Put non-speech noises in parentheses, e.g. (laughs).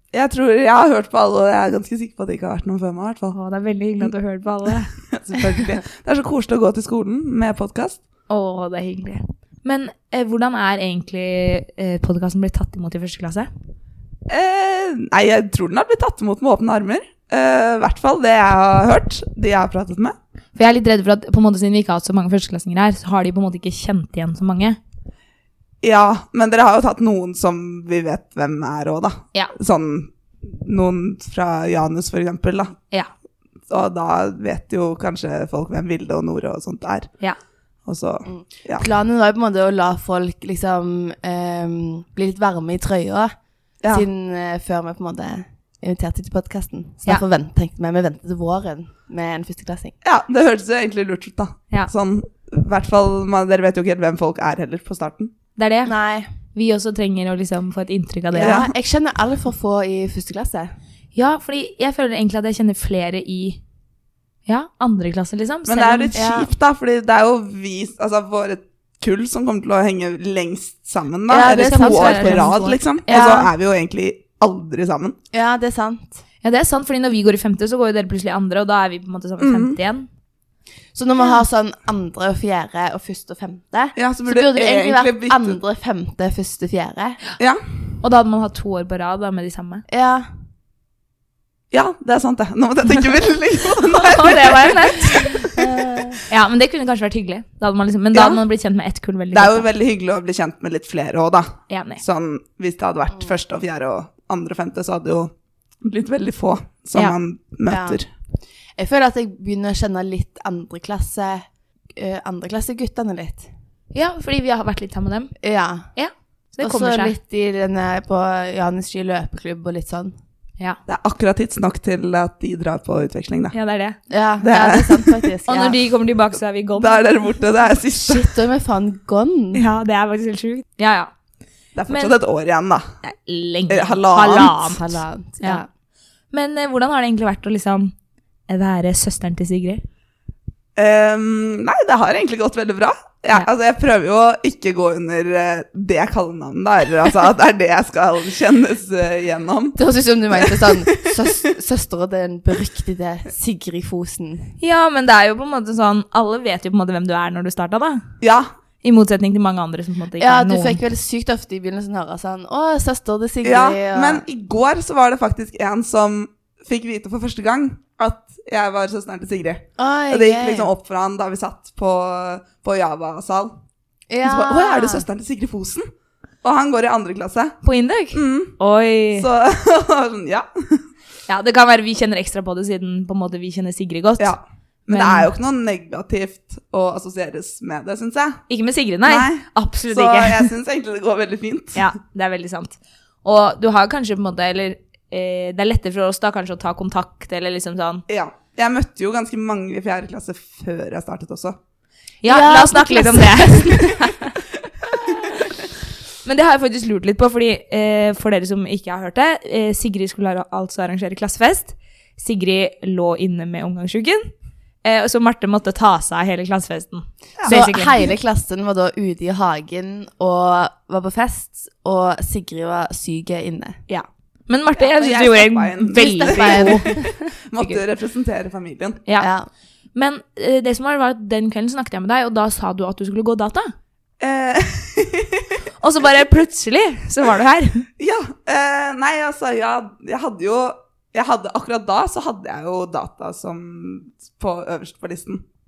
Jeg tror jeg har hørt på alle, og jeg er ganske sikker på at det ikke har vært noen før meg. i hvert (laughs) fall. Å, det er veldig hyggelig at du hører på alle. Selvfølgelig. Det er så koselig å gå til skolen med podkast. Å, det er hyggelig. Men eh, hvordan er egentlig eh, podkasten blitt tatt imot i første klasse? Eh, nei, jeg tror den har blitt tatt imot med åpne armer. Eh, I hvert fall det jeg har hørt, de jeg har pratet med. For jeg er litt redd for at på en måte siden vi ikke har hatt så mange førsteklassinger her, så har de på en måte ikke kjent igjen så mange. Ja, men dere har jo tatt noen som vi vet hvem er òg, da. Ja. Sånn noen fra Janus, for eksempel, da. Ja. Og da vet jo kanskje folk hvem Vilde og Nore og sånt er. Ja. Og så Ja. Planen var jo på en måte å la folk liksom ehm, bli litt varme i trøya Ja. siden eh, før vi på en måte inviterte til podkasten. Så Ja. derfor vent, tenkte vi vi venter til våren med en førsteklassing. Ja, det høres jo egentlig lurt ut, da. Ja. Sånn, i hvert fall, man, Dere vet jo ikke helt hvem folk er heller på starten. Det er det. Nei. Vi også trenger å liksom få et inntrykk av det. Ja, jeg kjenner altfor få i første klasse. Ja, fordi jeg føler egentlig at jeg kjenner flere i ja, andre klasse, liksom. Men det er jo om- litt ja. kjipt, da, fordi det er jo vi, altså våre kull som kommer til å henge lengst sammen, da. Ja, det Eller er to sant, år det er på det. rad, liksom. Og så sånn Ja. er vi jo egentlig aldri sammen. Ja, det er sant. Ja, det er sant, fordi når vi går i femte, så går jo dere plutselig i andre, og da er vi på en måte sammen Mm. i femte igjen. Så når vi har sånn andre og fjerde og første og femte, Ja, så så burde, burde det egentlig egentlig vært bytte andre, femte, første, fjerde. Ja. Og da hadde man hatt to år på rad da, med de samme. (laughs) Ja. ja, det er sant, det. Nå måtte jeg tenke (laughs) veldig lenge på den der. Og det var jo lett! (laughs) ja, men det kunne kanskje vært hyggelig. Da hadde man liksom, men da Ja. hadde man blitt kjent med ett kull veldig Det er jo godt. veldig hyggelig å bli kjent med litt flere òg, da. da. Enig. Mm. Sånn hvis det hadde vært første og fjerde og andre og femte, så hadde jo litt veldig få som Ja. man møter. Jeg føler at jeg begynner å kjenne litt andreklasse eh, andreklasseguttene litt. Ja, fordi vi har vært litt sammen med dem. Ja. Så det Og så kommer seg. litt i denne på Janis Ski løpeklubb og litt sånn. Ja. Det er akkurat tidsnok til at de drar på utveksling, da. ja, det er det. Ja, Det det, ja, er- det er (laughs) sant faktisk. Og Ja. når de kommer tilbake, så er vi gone. Da er dere borte. Det er siste. Shit, da er vi faen gone. Ja, det er faktisk helt sjukt. Ja, ja. Det er Men- fortsatt et år igjen, da. Det er lenge. Eh, halvannet. Halvannet. Ja. Men eh, hvordan har det egentlig vært å liksom være søsteren til Sigrid? Ehm, nei, det har egentlig gått veldig bra. Jeg, Ja. altså, jeg prøver jo å ikke gå under eh, det kallenavnet, da. Eller altså, at det er det jeg skal kjennes eh, gjennom. Det høres ut som du mente sånn søs Søstera til den beryktede Sigrid Fosen. Ja, men det er jo på en måte sånn Alle vet jo på en måte hvem du er når du starta, da. Ja, I motsetning til mange andre som på en måte ikke Ja, er du noen. fikk vel sykt ofte i begynnelsen høre sånn Å, søster til Sigrid. ja, og- men i går så var det faktisk en som fikk vite for første gang at jeg var søsteren til Sigrid. Oi, Og det gikk gøy. liksom opp for han da vi satt på, på Java-sal. Og Ja. så bare, Å, er du søsteren til Sigrid Fosen? Og han går i andre klasse. På Indøk? Mm. Oi. Så (laughs) sånn, ja. Ja, det kan være vi kjenner ekstra på det, siden på en måte vi kjenner Sigrid godt. ja. Men, Men- det er jo ikke noe negativt å assosieres med det, syns jeg. Ikke med Sigrid, nei. Nei. Absolutt Så ikke. jeg syns egentlig det går veldig fint. Ja, det er veldig sant. Og du har kanskje på en måte, eller eh, det er lettere for oss da kanskje å ta kontakt, eller liksom sånn Ja. Jeg møtte jo ganske mange i fjerde klasse før jeg startet også. Ja, liksom. Ja, la oss snakke litt om det. klasse. Men det har jeg faktisk lurt litt på, fordi eh, for dere som ikke har hørt det, eh, Sigrid skulle ar- altså arrangere klassefest. Sigrid lå inne med omgangssjuken, eh, og så Marte måtte ta seg av hele klassefesten. Så Basically. hele klassen var da ute i hagen og var på fest, og Sigrid var syk inne. Ja. Men Marte, jeg og syns jeg du gjorde steppa en inn. veldig Steppa inn. god Måtte representere familien. ja. Ja. Men eh, det som var, var at den kvelden snakket jeg med deg, og da sa du at du skulle gå data. Eh, (laughs) Og så bare plutselig så var du her. ja. Eh, nei, altså, jeg, jeg hadde jo jeg hadde, Akkurat da så hadde jeg jo data som på øverst på listen.